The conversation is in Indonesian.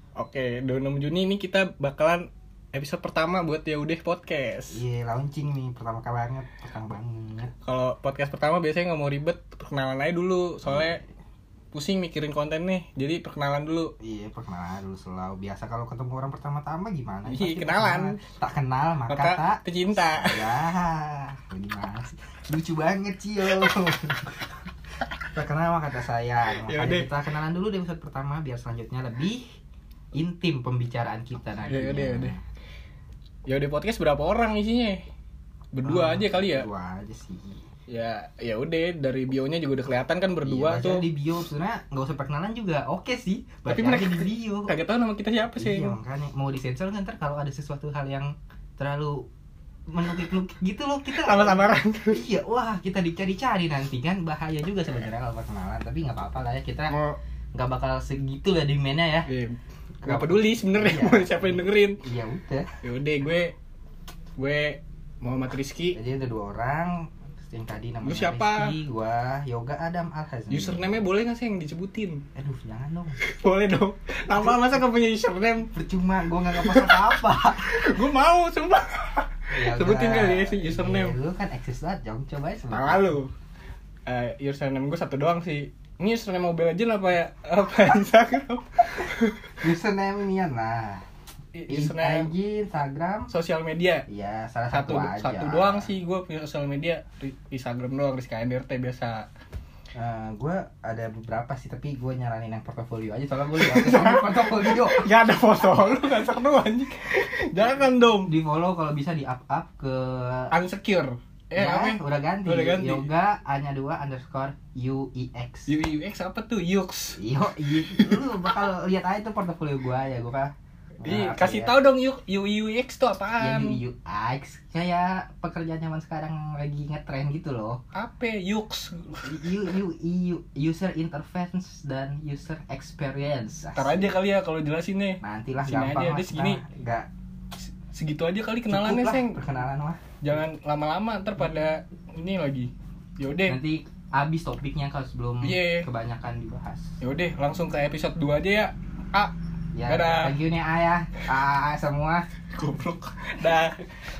Oke, 26 Juni ini kita bakalan episode pertama buat Yaudeh Podcast. Iya launching nih pertama kali banget Pertama banget Kalau podcast pertama biasanya nggak mau ribet, perkenalan aja dulu. Soalnya pusing mikirin konten nih, jadi perkenalan dulu. Iya perkenalan dulu selalu Biasa kalau ketemu orang pertama-tama gimana Iya, Pasti kenalan. perkenalan. Tak kenal maka, Maka iya. tak pecinta. Ya Gimana sih? Lucu banget Cio Tak kenal maka tak sayang Makanya Yaudah. kita kenalan dulu di episode pertama Biar selanjutnya lebih intim pembicaraan kita nantinya Yaudah, yaudah. Yaudeh ya, Podcast berapa orang isinya? Berdua aja kali ya. Ah, Berdua Hmm. aja sih Ya, ya udah dari bionya juga udah kelihatan kan berdua Iya, tuh. bacanya di bio sebenarnya nggak usah perkenalan juga oke sih Tapi bacanya mereka- di bio Kagak tahu nama kita siapa sih. iya makanya mau disensor kan ntar kalau ada sesuatu hal yang terlalu menukik-nukik gitu loh kita Samar-samaran. iya wah kita dicari-cari nanti kan bahaya juga sebenarnya kalau perkenalan tapi nggak apa-apa lah ya kita Mau nggak bakal segitu lah demandnya eh, ya nggak peduli sebenarnya Iya. mau siapa yang dengerin. iya udah Ya udah gue gue Muhammad Rizky. jadi ada dua orang Terus yang tadi namanya Lu siapa? Rizky, gua Yoga Adam Alhazni Username-nya boleh nggak sih yang disebutin? aduh jangan dong Boleh dong. Nama masa gak punya username? percuma gua nggak ngepost apa-apa gue mau sumpah. Sebutin udah. kali ya si username. Iya, lu kan eksis banget, jangan coba aja sebutin. Nah, lalu eh username gue satu doang sih. Ini username Mobile Legends apa ya? Apa Instagram? Username Mian lah. username IG, Instagram. sosial media. Iya, salah Iya. satu satu, aja. satu doang sih gue punya sosial media di Instagram doang Rizka MDRT biasa Eh, gua ada beberapa sih, tapi gua nyaranin yang portofolio aja soalnya gua lihat sama portofolio. nggak ada foto lu nggak seru anjing jangan dong Di follow kalau bisa di up up ke unsecure eh Ya, apa ya? udah ganti. Udah ganti. Yoga hanya dua underscore UIX. UX apa tuh UX Yo, i- lu bakal lihat aja tuh portofolio gua ya, gua kan. Ih, Nah, apa kasih ya? tahu dong U- UX tuh ya apaan UX kayak Ya, pekerjaan zaman sekarang lagi ngetren gitu loh apa ya? UX U, U, I- U- user interface dan user experience ntar aja kali ya kalau jelasin nih nantilah Sini gampang aja, lah dia kita segini. nggak segitu aja kali kenalan kenalannya seng perkenalan lah jangan lama-lama ntar pada ini lagi yaudah nanti abis topiknya kalau sebelum Iya, iya. kebanyakan dibahas yaudah langsung ke episode 2 aja ya ah ya Dadah. thank you nih ayah ah semua goblok dah